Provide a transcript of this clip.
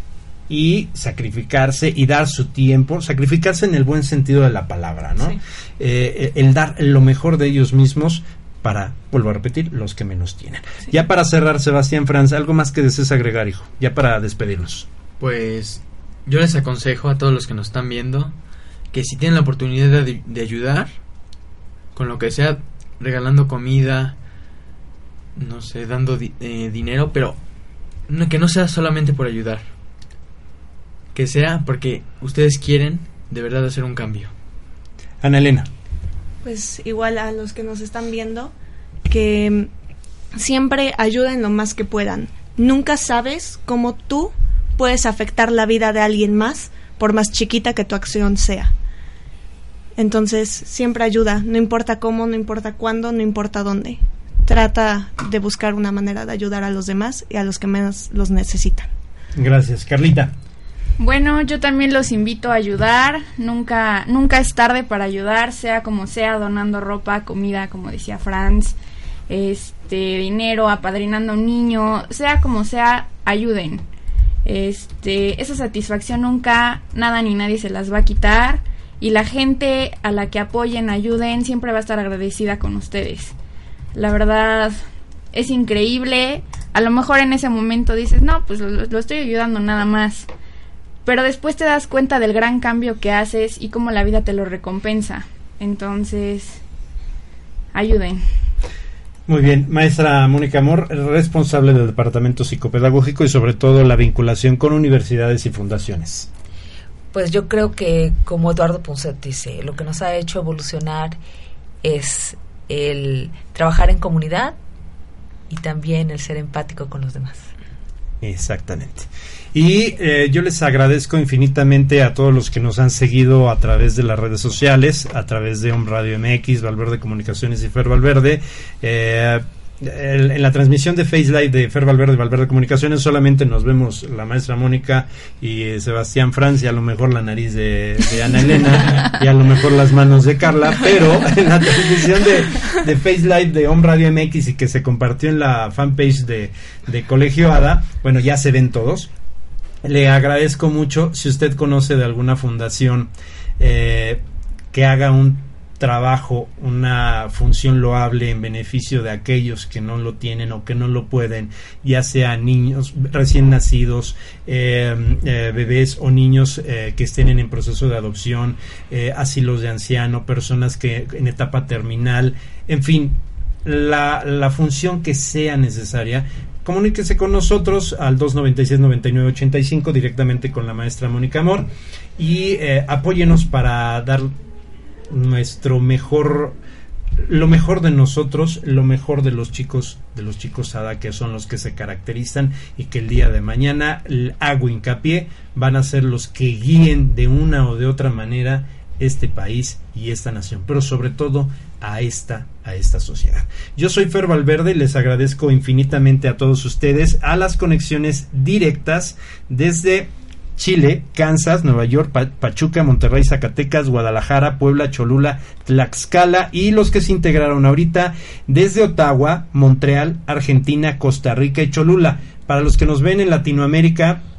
y sacrificarse y dar su tiempo, sacrificarse en el buen sentido de la palabra, ¿no? Eh, el dar lo mejor de ellos mismos para, vuelvo a repetir, los que menos tienen. Ya para cerrar, Sebastián Franz, algo más que desees agregar, hijo, ya para despedirnos. Pues yo les aconsejo a todos los que nos están viendo que si tienen la oportunidad de, ayudar, con lo que sea, regalando comida, no sé, dando eh, dinero, pero que no sea solamente por ayudar. Que sea porque ustedes quieren de verdad hacer un cambio. Ana Elena. Pues igual a los que nos están viendo, que siempre ayuden lo más que puedan. Nunca sabes cómo tú puedes afectar la vida de alguien más, por más chiquita que tu acción sea. Entonces, siempre ayuda, no importa cómo, no importa cuándo, no importa dónde. Trata de buscar una manera de ayudar a los demás y a los que menos los necesitan. Gracias, Carlita. Bueno, yo también los invito a ayudar. Nunca, nunca es tarde para ayudar, sea como sea, donando ropa, comida, como decía Franz, este, dinero, apadrinando a un niño, sea como sea, ayuden. Este, esa satisfacción nunca nada ni nadie se las va a quitar y la gente a la que apoyen, ayuden, siempre va a estar agradecida con ustedes. La verdad es increíble. A lo mejor en ese momento dices, no, pues lo, lo estoy ayudando nada más pero después te das cuenta del gran cambio que haces y cómo la vida te lo recompensa. Entonces, ayuden. Muy bien, maestra Mónica Amor, responsable del Departamento Psicopedagógico y sobre todo la vinculación con universidades y fundaciones. Pues yo creo que, como Eduardo Punset dice, lo que nos ha hecho evolucionar es el trabajar en comunidad y también el ser empático con los demás. Exactamente. Y eh, yo les agradezco infinitamente a todos los que nos han seguido a través de las redes sociales, a través de Home Radio MX, Valverde Comunicaciones y Fer Valverde. Eh, en la transmisión de Face Live de Fer Valverde Valverde Comunicaciones solamente nos vemos la maestra Mónica y eh, Sebastián Franz y a lo mejor la nariz de, Ana Elena y a lo mejor las manos de Carla, pero en la transmisión de, de Face Live de Home Radio MX y que se compartió en la fanpage de, de Colegio Ada, bueno, ya se ven todos. Le agradezco mucho si usted conoce de alguna fundación eh, que haga un trabajo, una función loable en beneficio de aquellos que no lo tienen o que no lo pueden, ya sea niños recién nacidos, eh, eh, bebés o niños eh, que estén en proceso de adopción, asilos de anciano, personas que en etapa terminal, en fin, la, la función que sea necesaria, comuníquese con nosotros al 296-9985 directamente con la maestra Mónica Amor y apóyenos para dar nuestro mejor lo mejor de nosotros, lo mejor de los chicos, de los chicos ADA que son los que se caracterizan y que el día de mañana hago hincapié van a ser los que guíen de una o de otra manera este país y esta nación, pero sobre todo a esta a esta sociedad. Yo soy Fer Valverde y les agradezco infinitamente a todos ustedes a las conexiones directas desde Chile, Kansas, Nueva York, Pachuca, Monterrey, Zacatecas, Guadalajara, Puebla, Cholula, Tlaxcala y los que se integraron ahorita desde Ottawa, Montreal, Argentina, Costa Rica y Cholula. Para los que nos ven en Latinoamérica,